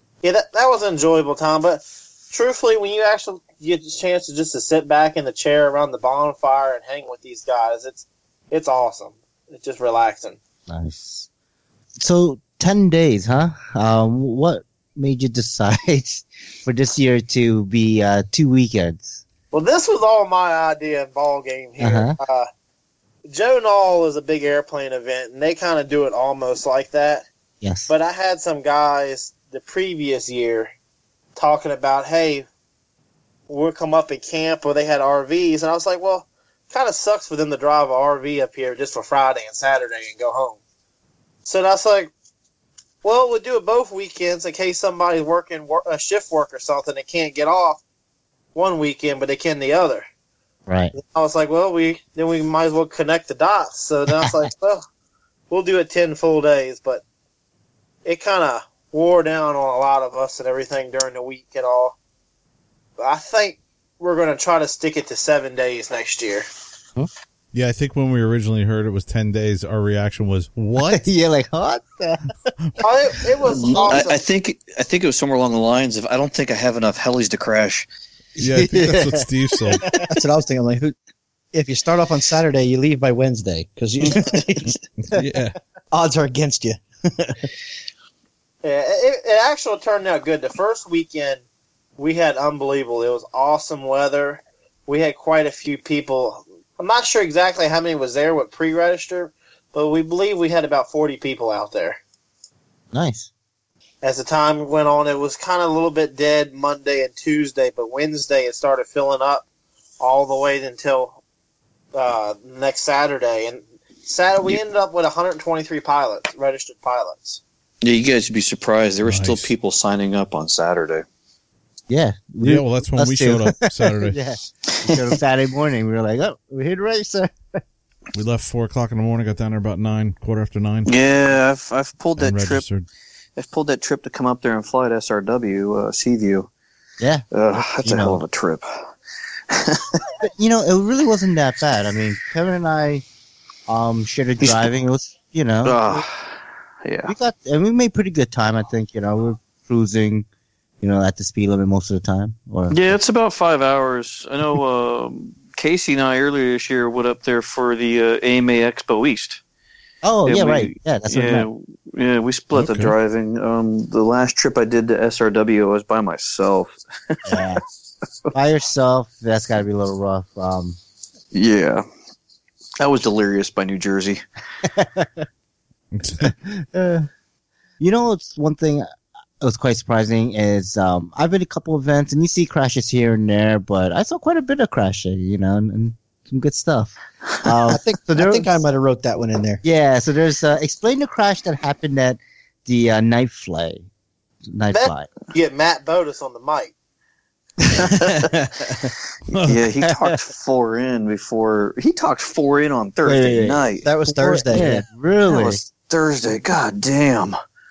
Yeah, that, that was an enjoyable time. But truthfully, when you actually get a chance to just to sit back in the chair around the bonfire and hang with these guys, it's it's awesome. It's just relaxing. Nice. So ten days, huh? Um, what made you decide for this year to be uh, two weekends? Well, this was all my idea and ball game here. Uh-huh. Uh, Joe Nall is a big airplane event, and they kind of do it almost like that. Yes. But I had some guys the previous year talking about, hey, we'll come up and camp, or they had RVs, and I was like, well, kind of sucks for them to drive an RV up here just for Friday and Saturday and go home. So that's like, well, we'll do it both weekends in case somebody's working wor- a shift work or something and can't get off one weekend, but they can the other. right. I was like, well, we then we might as well connect the dots. So then I was like, well, we'll do it ten full days, but it kind of wore down on a lot of us and everything during the week and all. But I think we're going to try to stick it to seven days next year. Hmm. Yeah, I think when we originally heard it was 10 days, our reaction was, what? You're like, what? the- Oh, it, it was I, awesome. I think I think it was somewhere along the lines of I don't think I have enough helis to crash. yeah, I think that's what Steve said. That's what I was thinking. I'm like, who, if you start off on Saturday, you leave by Wednesday because Yeah. odds are against you. Yeah, it, it actually turned out good. The first weekend we had unbelievable. It was awesome weather. We had quite a few people. I'm not sure exactly how many was there with pre-register, but we believe we had about 40 people out there. Nice. As the time went on, it was kind of a little bit dead Monday and Tuesday, but Wednesday it started filling up all the way until uh, next Saturday. And Saturday we ended up with 123 pilots, registered pilots. Yeah, you guys would be surprised. There were still people signing up on Saturday. Yeah. Yeah, well, that's when we too. showed up Saturday. yeah. We showed up Saturday morning. We were like, oh, we're here to race, sir. We left 4 o'clock in the morning, got down there about 9, quarter after 9. Yeah, I've I've pulled that and trip. I've pulled that trip to come up there and fly at SRW uh, Seaview. Yeah. Uh, that's You a hell of a trip. But, you know, it really wasn't that bad. I mean, Kevin and I um shared a driving. It was, you know, Uh, yeah. we got and we made pretty good time. I think you know we we're cruising, you know, at the speed limit most of the time. Or Yeah, it's about five hours. I know um, Casey and I earlier this year went up there for the uh, AMA Expo East. oh Yeah, yeah, we- right, yeah, that's what I yeah, yeah, we split the driving. Um, the last trip I did to SRW, I was by myself. Yeah. By yourself, that's got to be a little rough. Um, Yeah, I was delirious by New Jersey. uh, you know, it's one thing that was quite surprising is um, I've been to a couple events and you see crashes here and there, but I saw quite a bit of crashing. You know, and, and some good stuff. Um, I think So I there think I might have wrote that one in there. yeah, so there's uh, explain the crash that happened at the uh, night fly, night That- fly. Get Matt Botos on the mic. yeah, he talked four in before. He talked four in on Thursday Wait, wait, night. that was Thursday. Yeah, really. That was Thursday. God damn.